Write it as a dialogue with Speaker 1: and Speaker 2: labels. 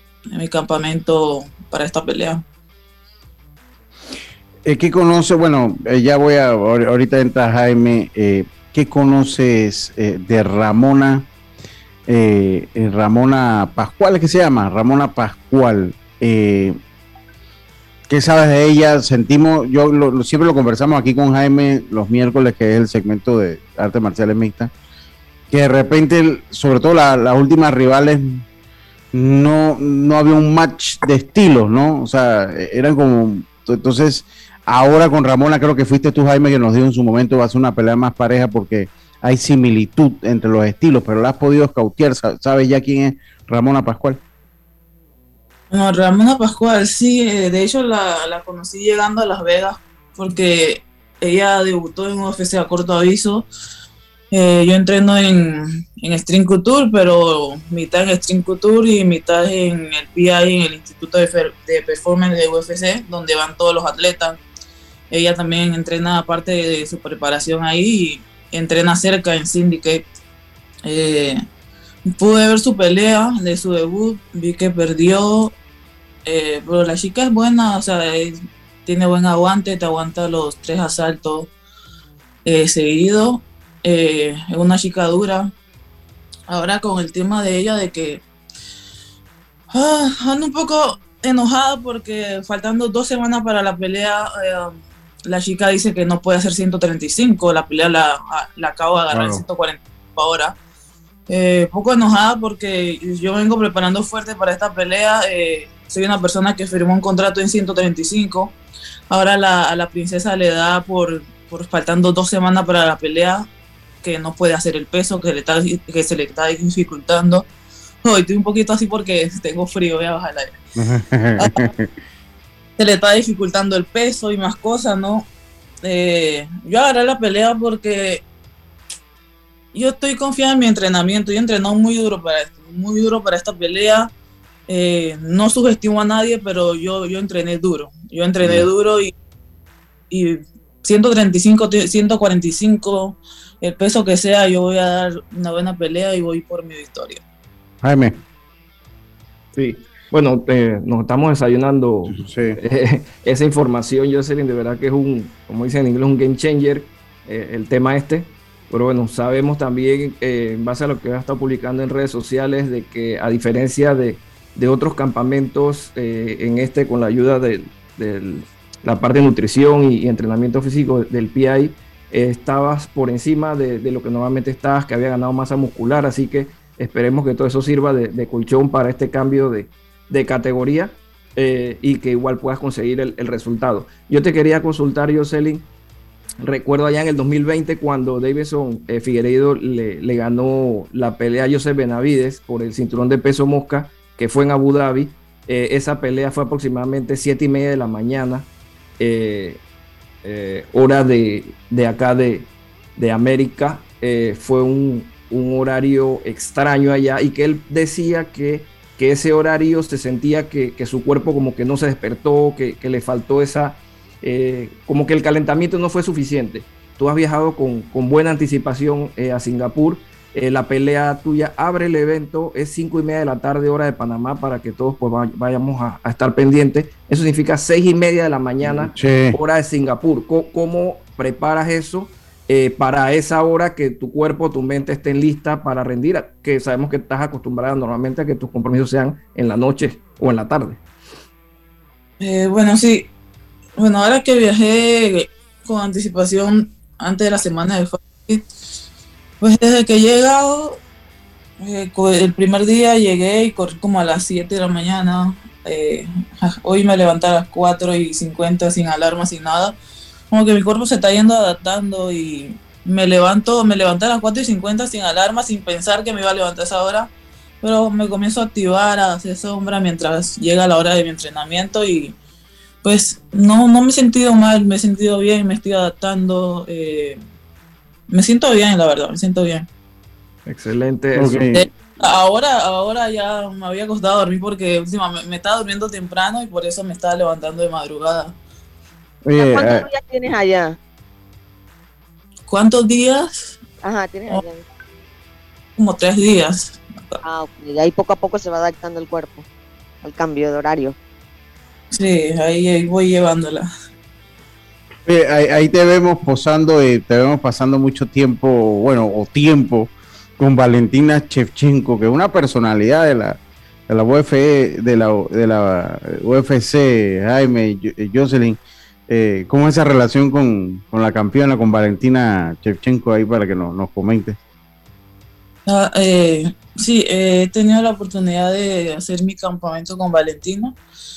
Speaker 1: en mi campamento para esta pelea.
Speaker 2: Eh, ¿Qué conoce? Bueno, eh, ya voy a, ahorita entra Jaime, eh, ¿qué conoces de Ramona? Ramona Pascual, ¿qué se llama? Ramona Pascual. ¿Qué sabes de ella? Sentimos, yo siempre lo conversamos aquí con Jaime los miércoles, que es el segmento de artes marciales mixtas, que de repente, sobre todo las últimas rivales, no, no había un match de estilos, ¿no? O sea, eran como, entonces Ahora con Ramona, creo que fuiste tú, Jaime, que nos dio en su momento, va a ser una pelea más pareja porque hay similitud entre los estilos, pero la has podido escautear. ¿Sabes ya quién es Ramona Pascual?
Speaker 1: No, Ramona Pascual, sí, eh, de hecho la, conocí llegando a Las Vegas porque ella debutó en UFC a corto aviso. Eh, yo entreno en, en String Couture, pero mitad en String Couture y mitad en el PI, en el Instituto de, de Performance de UFC, donde van todos los atletas. Ella también entrena aparte de su preparación ahí y entrena cerca en Syndicate. Eh, pude ver su pelea de su debut, vi que perdió, eh, pero la chica es buena, o sea, tiene buen aguante, te aguanta los tres asaltos eh, seguidos. es una chica dura. Ahora con el tema de ella de que ah, ando un poco enojada porque faltando dos semanas para la pelea la chica dice que no puede hacer 135, la pelea la, la acabo de agarrar 140 ahora. Eh, poco enojada porque yo vengo preparando fuerte para esta pelea. Eh, soy una persona que firmó un contrato en 135. Ahora la, a la princesa le da por, por faltando dos semanas para la pelea que no puede hacer el peso, que, le está, que se le está dificultando. Hoy estoy un poquito así porque tengo frío, voy a bajar el aire. se le está dificultando el peso y más cosas, ¿no? Eh, yo agarré la pelea porque yo estoy confiada en mi entrenamiento. Yo entrenado muy duro para esto, muy duro para esta pelea. Eh, no subestimo a nadie, pero yo, yo entrené duro. Yo entrené duro y, y 135, 145, el peso que sea, yo voy a dar una buena pelea y voy por mi victoria.
Speaker 2: Jaime.
Speaker 3: Sí, bueno, eh, nos estamos desayunando. Eh, esa información, Jocelyn, de verdad que es un, como dicen en inglés, un game changer eh, el tema este. Pero bueno, sabemos también, en base a lo que ha estado publicando en redes sociales, de que a diferencia de, otros campamentos, en este con la ayuda de, la parte de nutrición y, entrenamiento físico del PI, estabas por encima de, lo que normalmente estabas, que había ganado masa muscular, así que esperemos que todo eso sirva de colchón para este cambio de, de categoría eh, y que igual puedas conseguir el, resultado. Yo te quería consultar, Jocelyn. Recuerdo allá en el 2020 cuando Davidson eh, Figueiredo le, ganó la pelea a Joseph Benavides por el cinturón de peso mosca, que fue en Abu Dhabi. Eh, esa pelea fue aproximadamente 7 y media de la mañana, hora de, acá de, de América. fue un, un horario extraño allá y que él decía que que ese horario se sentía que, su cuerpo como que no se despertó, que, le faltó esa, eh, como que el calentamiento no fue suficiente. Tú has viajado con, buena anticipación eh, a Singapur. Eh, la pelea tuya abre el evento, es cinco y media de la tarde, hora de Panamá, para que todos pues, vayamos a, estar pendientes. Eso significa seis y media de la mañana, hora de Singapur. ¿Cómo preparas eso? Eh, para esa hora que tu cuerpo, tu mente estén lista para rendir, que sabemos que estás acostumbrada normalmente a que tus compromisos sean en la noche o en la tarde.
Speaker 1: Eh, bueno, sí. Bueno, ahora que viajé con anticipación antes de la semana de fight, pues desde que he llegado, eh, el primer día llegué y corrí como a las 7 de la mañana. hoy me levanté a las 4 y 50 sin alarma, sin nada como que mi cuerpo se está yendo adaptando y me levanto, me levanté a las 4 y 50 sin alarma, sin pensar que me iba a levantar a esa hora, pero me comienzo a activar, a hacer sombra mientras llega la hora de mi entrenamiento y pues no, no me he sentido mal, me he sentido bien, me estoy adaptando, eh, me siento bien, la verdad, me siento bien.
Speaker 3: Excelente.
Speaker 1: Ahora, ahora ya me había costado dormir porque últimamente me estaba durmiendo temprano y por eso me estaba levantando de madrugada.
Speaker 4: Oye, ¿Cuántos eh, días tienes allá?
Speaker 1: ¿Cuántos días?
Speaker 4: Ajá, tienes allá.
Speaker 1: Como tres días.
Speaker 4: Ah, ok. Y ahí poco a poco se va adaptando el cuerpo al cambio de horario.
Speaker 1: Sí, ahí, voy llevándola.
Speaker 2: ahí, te vemos posando, y te vemos pasando mucho tiempo, bueno, o tiempo con Valentina Chevchenko, que es una personalidad de la, de la UFE, de la, de la UFC, Jaime, Jocelyn. Eh, ¿Cómo es esa relación con, la campeona, con Valentina Chevchenko ahí para que nos, nos comente?
Speaker 1: Ah, eh, sí, he tenido la oportunidad de hacer mi campamento con Valentina.